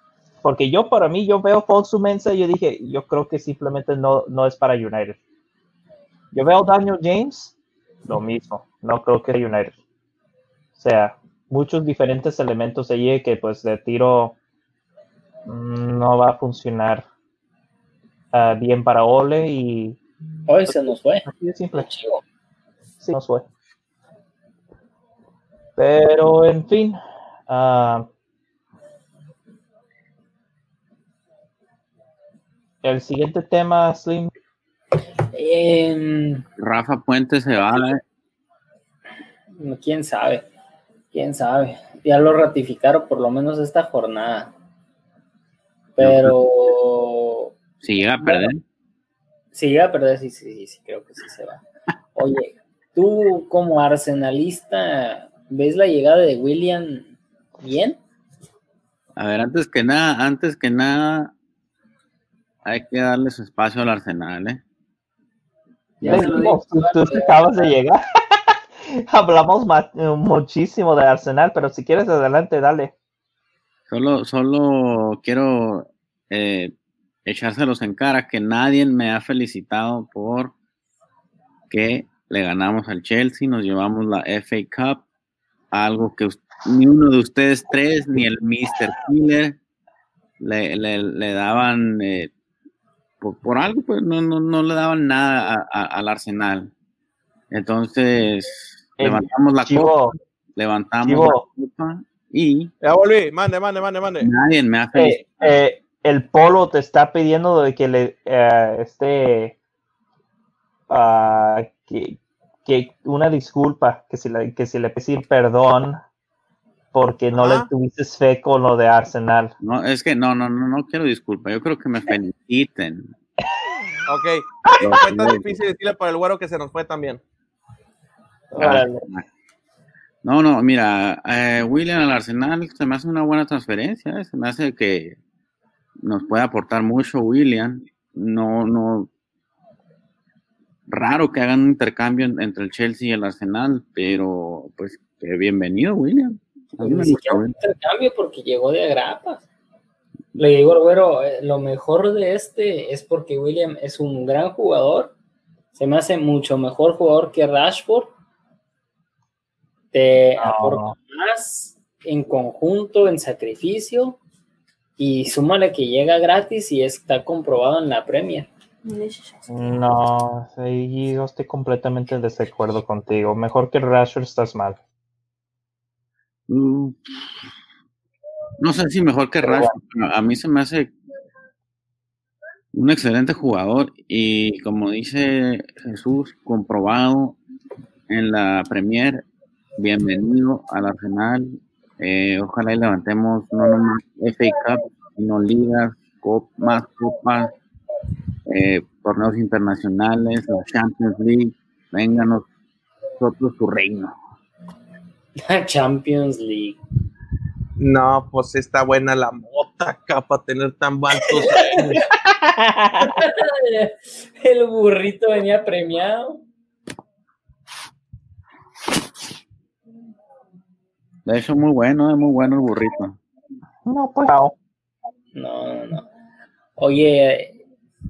porque yo para mí yo veo Fox Mensa y yo dije yo creo que simplemente no, no es para United. Yo veo Daniel James lo mismo, no creo que United. O sea, muchos diferentes elementos allí que pues de tiro mm, no va a funcionar ah, bien para Ole y Hoy se nos fue. así de simple. Sí, nos fue. Pero, en fin. ah, el siguiente tema, Slim. Em, Rafa Puente se va, eh. quién sabe, quién sabe. Ya lo ratificaron por lo menos esta jornada. Pero si llega a perder. si llega a perder, sí, sí, sí, sí, creo que sí se va. Oye, tú como arsenalista, ¿ves la llegada de William bien? A ver, antes que nada, antes que nada, hay que darle su espacio al Arsenal, ¿eh? Ya tú, acabas de llegar. Hablamos muchísimo de Arsenal, pero si quieres adelante, dale. Solo, solo quiero eh, echárselos en cara que nadie me ha felicitado por que le ganamos al Chelsea, nos llevamos la FA Cup, algo que ni uno de ustedes tres, ni el Mr. Killer le, daban eh, por, algo, pues no, no, le daban nada al Arsenal. Entonces, levantamos la copa, levantamos la copa y... Ya volví, mande, mande, mande, mande. Nadie me ha eh. Eh, el Polo te está pidiendo de que le este uh, que, que, una disculpa, que si le, que si le pedir perdón porque no le tuviste fe con lo de Arsenal. No, es que no, no, no, no quiero disculpa, yo creo que me feliciten. ok, fue tan difícil decirle para el güero que se nos fue también. No, no, mira, eh, William al Arsenal se me hace una buena transferencia, eh, se me hace que nos puede aportar mucho William. No, no, raro que hagan un intercambio entre el Chelsea y el Arsenal, pero pues bienvenido, William. Un intercambio porque llegó de agrapas. Le digo al güero, eh, lo mejor de este es porque William es un gran jugador, se me hace mucho mejor jugador que Rashford, te aporta más en conjunto, en sacrificio, y súmale que llega gratis y está comprobado en la Premier. No, yo estoy completamente en desacuerdo contigo. Mejor que Rashford estás mal. Mm. No sé si mejor que Rashford. A mí se me hace un excelente jugador y como dice Jesús, comprobado en la Premier. Bienvenido al Arsenal. Eh, ojalá y levantemos no nomás FA Cup, sino ligas, más copas eh, torneos internacionales, la Champions League, vénganos nosotros su reino. La Champions League. No, pues está buena la mota acá para tener tan altos. el burrito venía premiado. De hecho, muy bueno, es muy bueno el burrito. No, pues. No, no, no. Oye,